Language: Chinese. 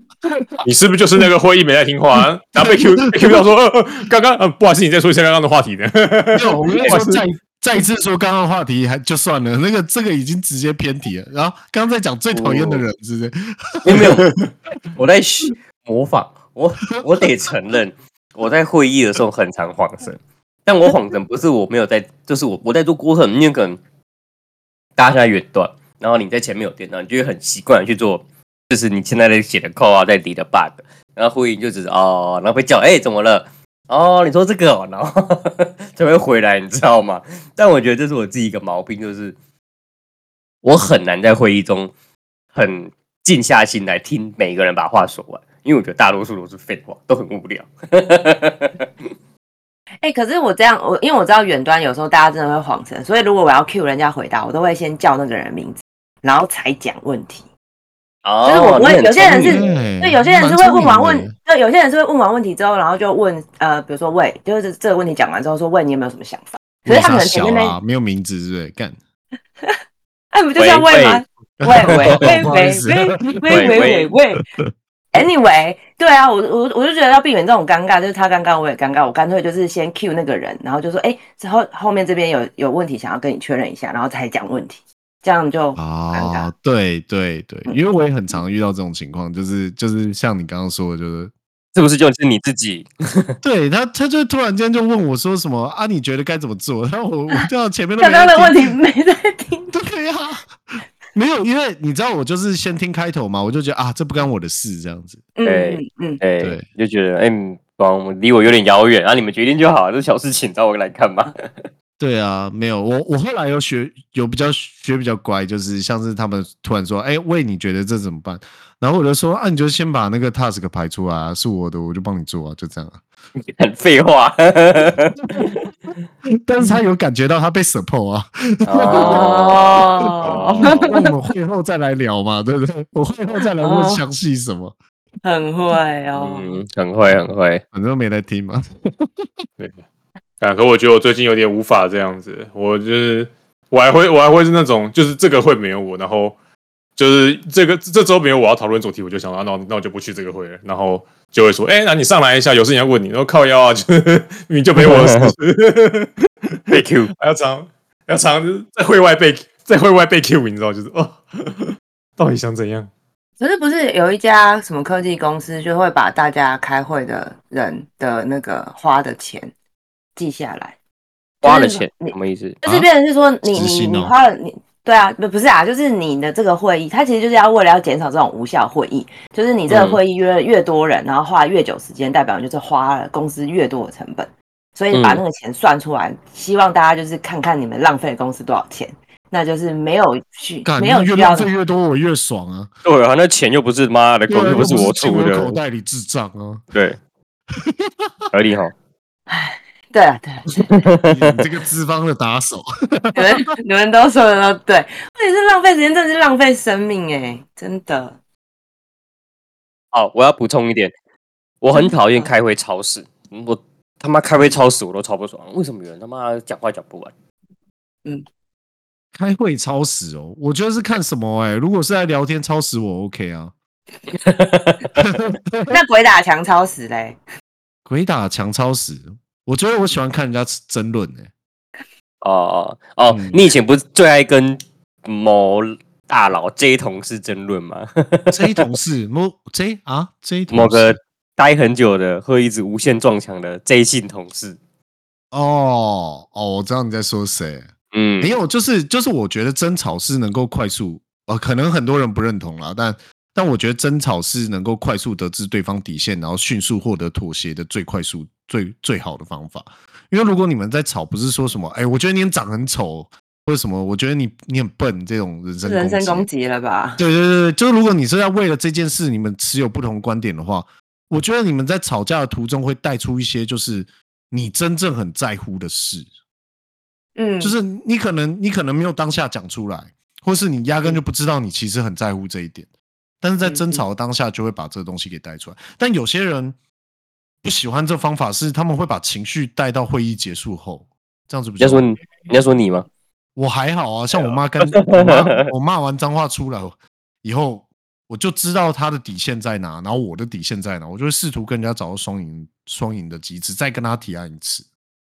你是不是就是那个会议没在听话、啊，然后被 Q 被 Q 到说，呃呃刚刚呃不好意思，你再说一下刚刚的话题呢？ 没有，我跟你我说是再再一次说刚刚的话题还就算了，那个这个已经直接偏题了。然后刚刚在讲最讨厌哦的人，是不是？ 没有没有，我在嘘模仿，我我得承认，我在会议的时候很常晃神，但我晃神不是我没有在，就是我我在做过程，你有可能大家在远端，然后你在前面有电脑，你就会很习惯地去做，就是你现在在写的 code 啊，在理的 bug，然后会议就只是哦，然后被叫哎、怎么了？哦，你说这个、哦，然后 就会回来，你知道吗？但我觉得这是我自己一个毛病，就是我很难在会议中很静下心来听每个人把话说完，因为我觉得大多数都是废话，都很无聊。哎、可是我这样，我因为我知道远端有时候大家真的会晃神，所以如果我要 cue 人家回答，我都会先叫那个人的名字，然后才讲问题。 哦就是我不会你很有些人聪是明对对，有些人是会问哎嗯蛮聪完明问的，对，有些人是会问完问题之后，然后就问呃，比如说喂，就是这个问题讲完之后说喂，你有没有什么想法？可是他可能前小面那啦，没有名字，是不是？干，哎，不就像喂吗？喂喂喂喂不好意思喂喂喂喂喂。Anyway，对啊，我我我就觉得要避免这种尴尬，就是他尴尬我也尴尬，我干脆就是先 cue 那个人，然后就说，哎，之后后面这边有有问题想要跟你确认一下，然后才讲问题，这样就啊，对对对，因为我也很常遇到这种情况，就是就是像你刚刚说的，就是 是不是就是你自己？对他他就突然间就问我说什么啊？你觉得该怎么做？然后我我就前面都刚刚的没问听题没在听。 对呀、没有，因为你知道我就是先听开头嘛，我就觉得啊，这不干我的事这样子。嗯对嗯嗯，哎、对就觉得哎，嗯帮我离我有点遥远，啊，你们决定就好，这小事情找我来干嘛？ 对啊，没有我我后来有学有比较学比较乖，就是像是他们突然说，哎、喂，你觉得这怎么办？然后我就说啊，你就先把那个 task 排出来、啊，是我的，我就帮你做啊，就这样、 啊。很废话。但是他有感觉到他被 support 啊，嗯哦， 哦，那我们会后再来聊嘛，对不对？我会后再来问哦详细什 么， 很会哦。 嗯，很会很会。反正没在听嘛。啊，可我觉得我最近有点无法这样子，我就是我还会我还会是那种，就是这个会没有我，然后就是这个这周没有我要讨论主题，我就想啊，那我那我就不去这个会了，然后就会说，哎、那你上来一下，有事情要问你，然后靠腰啊，就是 你就没我的事，被 Q，还要常要常在会外被在会外被 Q，你知道，就是哦，到底想怎样？可是不是有一家什么科技公司就会把大家开会的人的那个花的钱记下来？花了钱你什么意思？就是变成是说你、啊执你行哦你花了你对啊，不不是啊，就是你的这个会议，它其实就是要为了要减少这种无效会议，就是你这个嗯会议越、越多人，然后花越久时间，代表你就是花了公司越多的成本，所以把嗯那个钱算出来，希望大家就是看看你们浪费公司多少钱，那就是没有去干，没有越需浪要费越多，我越爽啊！对啊，那钱又不是妈的，对狗啊又不是又我进出我口的，袋里智障啊！ 对，合理哈。对啊对啊。你这个资方的打手， 你们你们都说的都对，问题是浪费时间，真的是浪费生命哎、真的。哦，我要补充一点，我很讨厌开会超时，嗯我他妈开会超时我都超不爽，为什么有人他妈讲话讲不完？开会超时哦，我觉得是看什么哎、如果是在聊天超时，我 OK 啊。那鬼打墙超时嘞，鬼打墙超时，我觉得我喜欢看人家争论哎、哦哦哦嗯，你以前不是最爱跟某大佬 J 同事争论吗？ 这一同事某 J 啊 J 同事某个待很久的会一直无限撞墙的 J 姓同事，哦哦，我知道你在说谁，嗯没，有，就是就是，我觉得争吵是能够快速，呃，可能很多人不认同啦，但但我觉得争吵是能够快速得知对方底线，然后迅速获得妥协的最快速、最最好的方法。因为如果你们在吵，不是说什么，哎、我觉得你长很丑，或者什么，我觉得你你很笨这种人身是人身攻攻击。击了吧？对对对对，就是如果你是要为了这件事，你们持有不同观点的话，我觉得你们在吵架的途中会带出一些就是你真正很在乎的事。嗯，就是你可能你可能没有当下讲出来，或是你压根嗯就不知道你其实很在乎这一点，但是在争吵的当下就会把这个东西给带出来。但有些人不喜欢这方法是他们会把情绪带到会议结束后，这样子比你要较。说你你要说你吗？我还好啊，哎像我妈跟我妈，我骂完脏话出来以后，我就知道她的底线在哪，然后我的底线在哪，我就会试图跟人家找到双赢双赢的机制，再跟她提案一次。